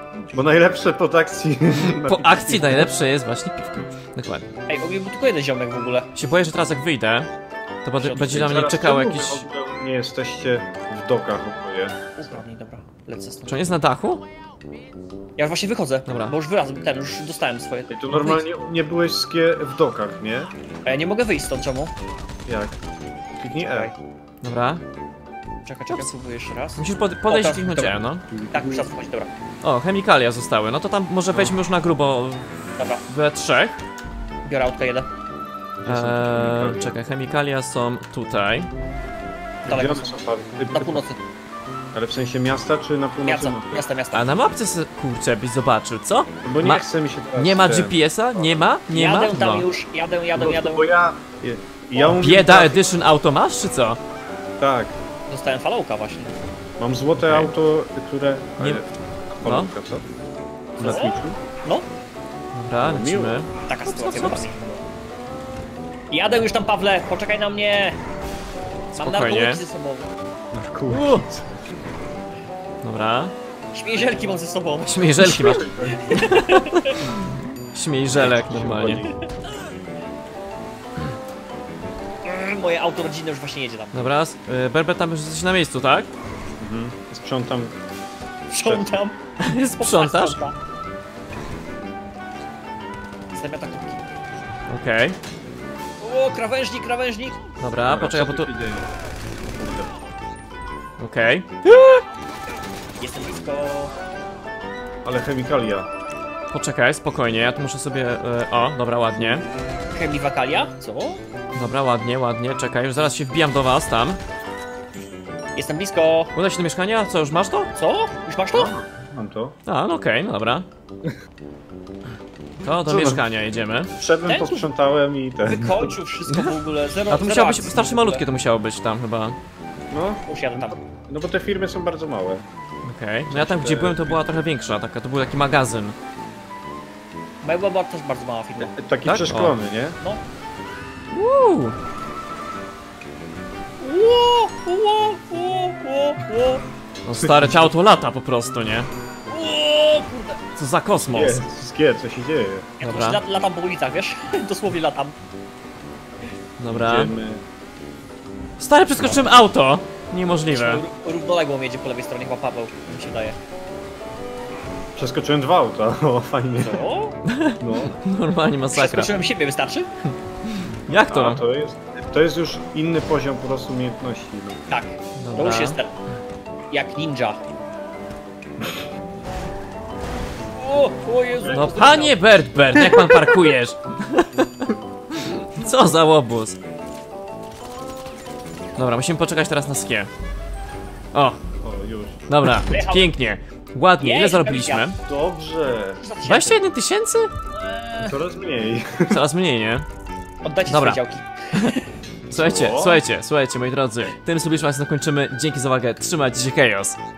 Bo najlepsze pod akcji... Po akcji najlepsze jest właśnie piwko. Dokładnie. Ej, bo był tylko jeden ziomek w ogóle. Się boję, że teraz jak wyjdę, to będzie, będzie na mnie czekał jakiś... Nie jesteście w dokach oboje. Uprawnie, dobra. Lecę stąd. Czy on jest na dachu? Ja już właśnie wychodzę. Dobra. Bo już wyrazem, ten, już dostałem swoje. Ej, tu normalnie nie byłeś skie w dokach, nie? A ja nie mogę wyjść stąd, czemu? Jak? Kliknij E. Dobra. Czekaj, czekaj, spróbuję jeszcze raz. Musisz pod, podejść O, i tak, kliknąć dobra. E, no. Tak, już raz wchodzi, dobra. O, chemikalia zostały. No to tam może weźmy już na grubo Dobra, we trzech. biorę autkę, jedę. Eee, czekaj, chemikalia są tutaj. Daleko Gdzie one są. są fabryki? Na północy. Ale w sensie miasta, czy na północy? Miasta, mapy? miasta, miasta. A na mapce se, kurczę, byś zobaczył, co? Bo nie Ma- chce mi się teraz... Nie ma ten- GPS-a? Nie ma? Nie ma? jadę tam No. już, jadę, jadę, jadę. bo ja... Ja umiem Bieda trafić- Edition Auto masz, czy co? Tak. Dostałem falowka właśnie. Mam złote Okej. auto, które... Nie- Nie... no. Co? Na Co? Twitchu? No, Dobra, lecimy. taka co, sytuacja co? wypadnie. Jadę już tam, Pawle, poczekaj na mnie. Mam Spokojnie. narkotyki ze sobą. Na kół. U. Dobra. Śmiejżelki mam ze sobą. Śmiejżelki masz. Śmiejżelek normalnie. Mm, Moje auto rodzinne już właśnie jedzie tam. Dobra, y, Berber tam już jesteś na miejscu, tak? Mhm. Sprzątam... Sprzątam. Sprzątasz? Sprzątam. Stawiam tak. Okej. O, krawężnik, krawężnik. Dobra, poczekaj, bo tu... Okej. Jestem blisko. Ale chemikalia. Poczekaj, spokojnie, ja tu muszę sobie... y, O, dobra, ładnie. Chemiwakalia? Co? Dobra, ładnie, ładnie, czekaj, już zaraz się wbijam do was tam. Jestem blisko. Uda się do mieszkania? Co, już masz to? Co? Już masz to? Mam to. A, no okej, no dobra. To do Co mieszkania jedziemy. Wszedłem, posprzątałem i ten... Wykończył wszystko w ogóle. Zero, A to musiało być, starsze malutkie to musiało być tam chyba. No, Już jadę tam. no bo te firmy są bardzo małe. Okej. No ja tam gdzie byłem to była trochę większa, taka, to był taki magazyn. Moja była też bardzo mała firma. Taki Tak? przeszklony, nie? No. Uuu. Ło, ło, ło, ło, ło. No stare, to auto lata po prostu, nie? Co za kosmos. Jest, skie, co się dzieje? Ja Dobra. lat, latam po ulicach, wiesz? Dosłownie latam. Dobra. Idziemy... Stary, przeskoczyłem auto! Niemożliwe. Ró- Równoległą jedzie po lewej stronie, chyba Paweł, mi się daje. Przeskoczyłem dwa auta, o fajnie. Co? No. Normalnie masakra. Przeskoczyłem siebie, wystarczy? Jak to? A, to jest, to jest już inny poziom po prostu umiejętności. No. Tak. Dobra. To już jest ten. Jak ninja. O, o Jezu. No panie Bert Bert, jak pan parkujesz? Co za łobuz. Dobra, musimy poczekać teraz na skie. O, O, już. dobra, pięknie. Ładnie, ile zarobiliśmy? Dobrze. 21 tysięcy? Coraz mniej. Coraz mniej, nie? Oddajcie Dobra. swoje działki. Słuchajcie, Co? słuchajcie, słuchajcie, moi drodzy. Tym sobie zakończymy. Dzięki za uwagę, trzymajcie się, chaos.